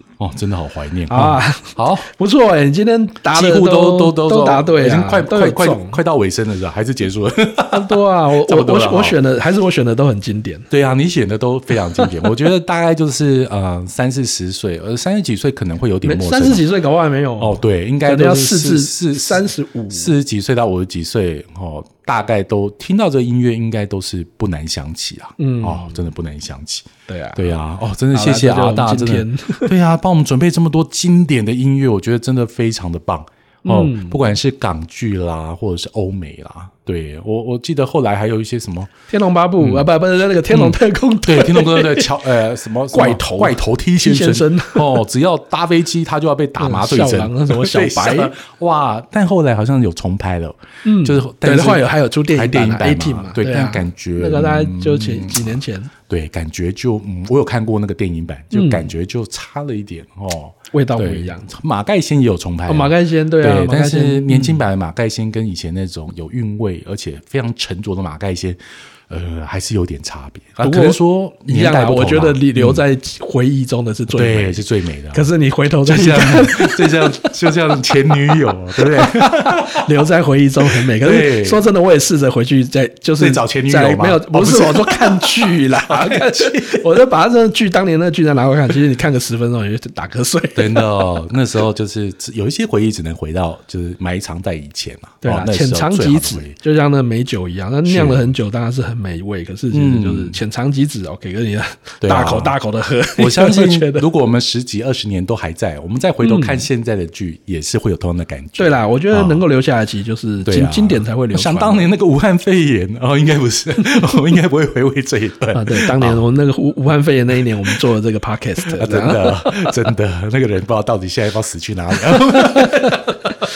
哦，真的好怀念啊 哦好，不错哎，你今天答几的乎都都都都答对已经了，快都快有快中快到尾声了是吧？还是结束了？差不多啊，我差不我多了哦我哈我选的还是我选的都很经典，对啊，你选的都非常经 典，我觉得大概就是呃三四十岁，呃三十几岁可能会有点没陌生。啊三十几岁搞不好还没有哦，对，应该可都能是要四至四三十五四十几岁到五十几岁哦，大概都听到这音乐，应该都是不难想起啊。嗯，哦，真的不难想起。对啊，对啊，哦，真的好啦谢谢这就是阿我们大，今真的，对啊，帮我们准备这么多经典的音乐，我觉得真的非常的棒哦，嗯不管是港剧啦，或者是欧美啦，对我我记得后来还有一些什么，天龙八嗯部啊，不不是那个天龙特工队对，听众哥对乔呃什么什么怪头怪头 T 先 T 先生哦，只要搭飞机他就要被打麻醉嗯针小狼，那什么小 对白狼哇，但后来好像有重拍了，嗯，就是但对，是后来有还有出电还影电影版 A 版 team 嘛嘛，对，啊但感觉那个大概嗯就前几年前对，感觉就嗯，我有看过那个电影版，就感觉就差了一点哦，嗯味道不对一样。马盖先也有重拍啊、哦马盖先对啊马但盖先是年轻版的马盖先跟以前那种有韵味而且非常沉着的马盖先，呃，还是有点差别。啊，不可过能说一年样代啊，不同我觉得嘛你留嗯在回忆中的是最美对的。是最美的啊。可是你回头再就像想， 就像就像前女友，对 不对？留在回忆中很美。可对是说真的，我也试着回去再就是再找前女友再吗没有， 哦不不是哦是我说看剧 啦，看剧， 我就把这剧当年那剧再拿回来看。其实你看个十分钟，你就打瞌睡。真的哦，那时候就是只有一些回忆，只能回到就是埋藏在以前嘛。对啊啊，，那时浅候尝最即好的止回忆，就像那美酒一样，那酿了很久，当然是很美味。可是其实就是嗯浅尝即止哦，给个你对啊大口大口的喝， 我相信你就会觉，得嗯如果我们十几二十年都还在，我们再回头看现在的剧，也是会有同样的感觉。对啦，我觉啊得能够留下来，其实就是对经啊经典才会留。想当。年那个武汉肺炎，哦，应该 不是，我应该不会回味这一段啊，对，当年哦我们那个武武汉肺炎那一年，我们做了这个 podcast，啊真然后的， 真的，那个人不知道到底现在不知道死去 哪里。